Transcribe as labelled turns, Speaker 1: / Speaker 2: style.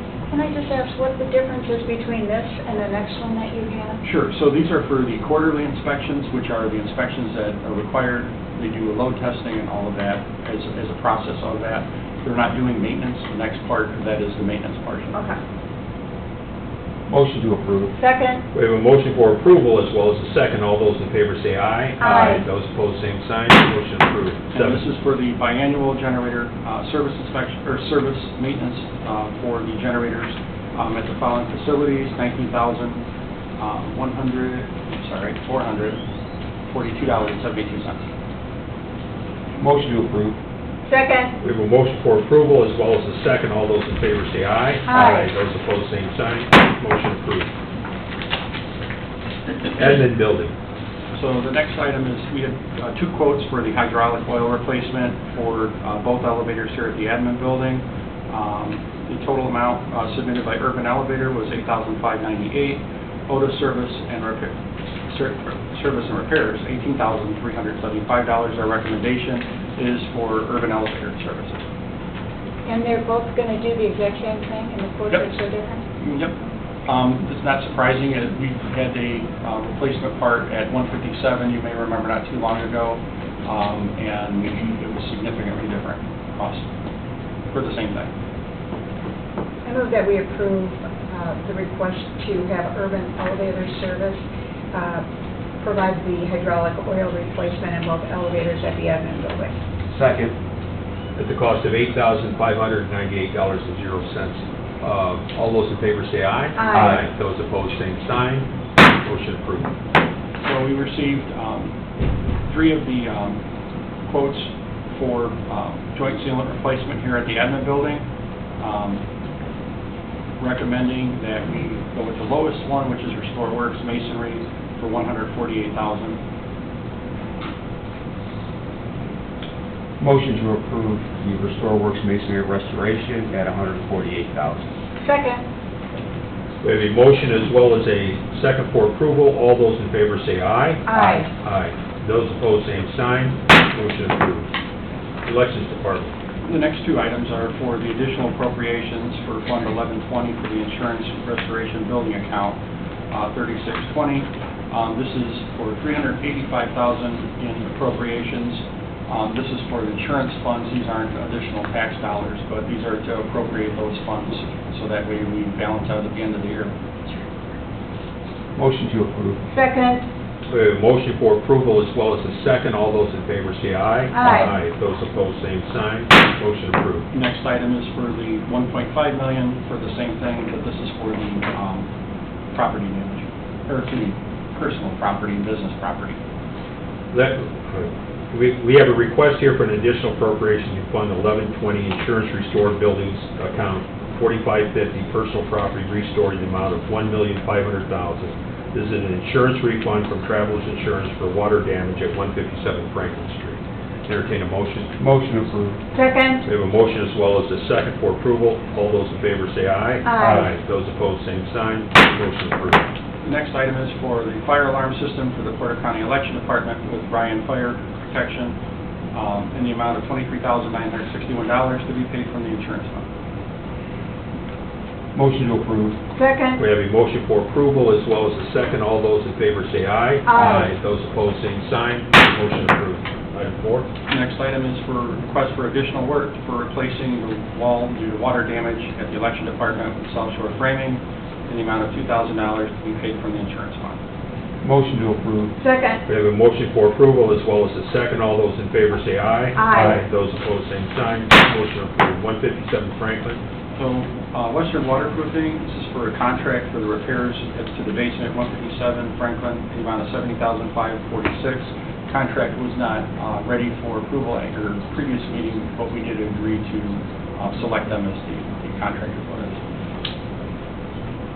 Speaker 1: Can I just ask what the difference is between this and the next one that you have?
Speaker 2: Sure, so these are for the quarterly inspections, which are the inspections that are required. They do a load testing and all of that as, as a process of that. They're not doing maintenance, the next part of that is the maintenance portion.
Speaker 1: Okay.
Speaker 3: Motion to approve.
Speaker 1: Second?
Speaker 4: We have a motion for approval as well as a second. All those in favor say aye.
Speaker 1: Aye.
Speaker 4: Those opposed, same sign. Motion approved.
Speaker 2: And
Speaker 4: Seven.
Speaker 2: this is for the biannual generator uh, service inspection, or service maintenance uh, for the generators um, at the following facilities, nineteen thousand, uh, one hundred, sorry, four hundred, forty-two dollars and seventy-two cents.
Speaker 3: Motion to approve.
Speaker 1: Second?
Speaker 4: We have a motion for approval as well as a second. All those in favor say aye.
Speaker 1: Aye.
Speaker 4: Those opposed, same sign. Motion approved. Admin building.
Speaker 2: So the next item is, we had uh, two quotes for the hydraulic oil replacement for uh, both elevators here at the admin building. Um, The total amount uh, submitted by Urban Elevator was $8,598. Otis Service and Repair, Ser- Service and Repairs, $18,375. Our recommendation is for Urban Elevator Services.
Speaker 1: And they're both going to do the exact same thing and the quotes
Speaker 2: Yep.
Speaker 1: are so different?
Speaker 2: Yep. Um, It's not surprising, uh, we had a uh, replacement part at 157, you may remember not too long ago, um, and it was significantly different cost for the same thing.
Speaker 1: I move that we approve uh, the request to have Urban Elevator Service uh, provide the hydraulic oil replacement in both elevators at the admin building.
Speaker 3: Second.
Speaker 4: at the cost of $8,598.00. Uh, All those in favor say aye.
Speaker 1: Aye.
Speaker 4: Those opposed, same sign. Motion approved.
Speaker 2: So we received um, three of the um, quotes for um, joint sealant replacement here at the admin building, Um, recommending that we go with the lowest one, which is Restore Works Masonry, for $148,000.
Speaker 3: Motion to approve the Restore Works Masonry Restoration at $148,000.
Speaker 1: Second?
Speaker 4: We have a motion as well as a second for approval. All those in favor say aye.
Speaker 1: Aye.
Speaker 4: Aye. Those opposed, same sign. Motion approved. Elections Department.
Speaker 2: The next two items are for the additional appropriations for Fund 1120 for the Insurance Restoration Building Account, uh, 3620. Um, This is for 385000 in appropriations. Um, This is for the insurance funds. These aren't additional tax dollars, but these are to appropriate those funds, so that way we balance out at the end of the year.
Speaker 3: Motion to approve.
Speaker 1: Second?
Speaker 4: We have a motion for approval as well as a second. All those in favor say aye.
Speaker 1: Aye.
Speaker 4: Those opposed, same sign. Motion approved.
Speaker 2: Next item is for the 1.5 million for the same thing, but this is for the um, property damage, or for the personal property, and business property.
Speaker 4: That, we, we have a request here for an additional appropriation to fund eleven twenty insurance restored buildings account forty-five fifty personal property restored in the amount of one million five hundred thousand. This is an insurance refund from Travelers Insurance for water damage at one fifty-seven Franklin Street. Entertain a motion.
Speaker 3: Motion approved.
Speaker 1: Second?
Speaker 4: We have a motion as well as a second for approval. All those in favor say aye.
Speaker 1: Aye.
Speaker 4: Those opposed, same sign. Motion approved.
Speaker 2: The next item is for the fire alarm system for the Porter County Election Department with Ryan Fire Protection um, in the amount of $23,961 to be paid from the insurance fund.
Speaker 3: Motion to approve.
Speaker 1: Second?
Speaker 4: We have a motion for approval as well as a second. All those in favor say aye.
Speaker 1: Aye.
Speaker 4: Those opposed, same sign. Motion approved. Item four.
Speaker 2: The next item is for request for additional work for replacing the wall due to water damage at the Election Department with South Shore Framing in the amount of $2,000 to be paid from the insurance fund.
Speaker 3: Motion to approve.
Speaker 1: Second?
Speaker 4: We have a motion for approval as well as a second. All those in favor say aye.
Speaker 1: Aye.
Speaker 4: Those opposed, same sign. Motion approved. 157 Franklin.
Speaker 2: So uh, Western Waterproofing, this is for a contract for the repairs at- to the basement at 157 Franklin, in the amount of $70,546. Contract was not uh, ready for approval at your previous meeting, but we did agree to uh, select them as the the contractor for it.